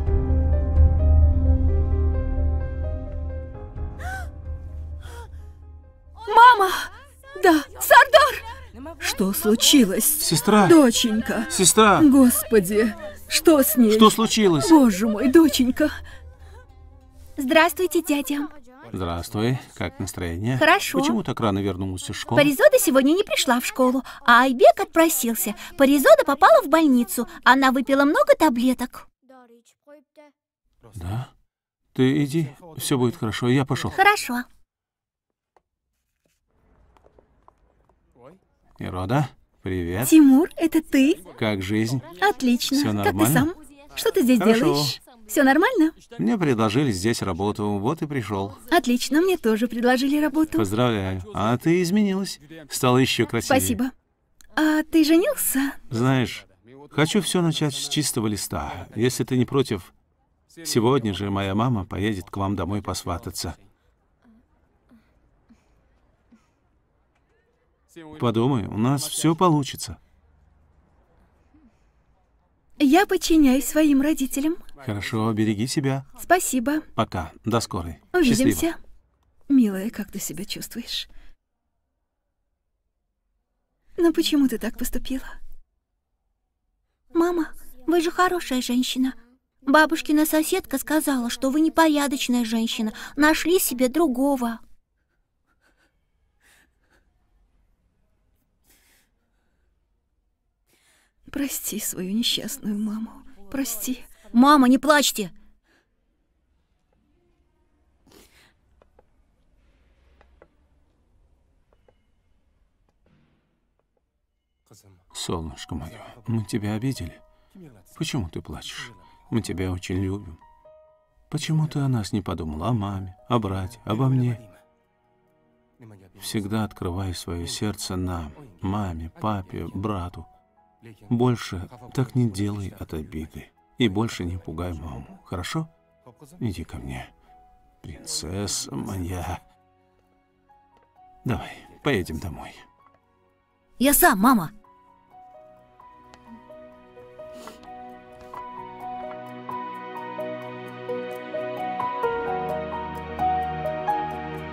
Мама! Да, Сардар! Что случилось? Сестра! Доченька! Сестра! Господи, что с ней? Что случилось? Боже мой, доченька! Здравствуйте, дядя. Здравствуй, как настроение? Хорошо. Почему так рано вернулась из школы? Паризода сегодня не пришла в школу, а Айбек отпросился. Паризода попала в больницу. Она выпила много таблеток. Да? Ты иди, все будет хорошо, я пошел. Хорошо. Ирода, привет. Тимур, это ты? Как жизнь? Отлично. Всё Как ты нормально? сам? Что ты здесь Хорошо. делаешь? Все нормально? Мне предложили здесь работу, вот и пришел. Отлично, мне тоже предложили работу. Поздравляю. А ты изменилась. Стала еще красивее. Спасибо. А ты женился? Знаешь, хочу все начать с чистого листа. Если ты не против, сегодня же моя мама поедет к вам домой посвататься. Подумай, у нас все получится. Я подчиняюсь своим родителям. Хорошо, береги себя. Спасибо. Пока. До скорой. Увидимся. Счастливо. Милая, как ты себя чувствуешь? Но почему ты так поступила? Мама, вы же хорошая женщина. Бабушкина соседка сказала, что вы непорядочная женщина. Нашли себе другого. Прости свою несчастную маму. Прости. Мама, не плачьте. Солнышко мое, мы тебя обидели. Почему ты плачешь? Мы тебя очень любим. Почему ты о нас не подумала? О маме, о брате, обо мне? Всегда открывай свое сердце нам, маме, папе, брату. Больше так не делай от обиды. И больше не пугай маму, хорошо? Иди ко мне, принцесса моя. Давай, поедем домой. Я сам, мама.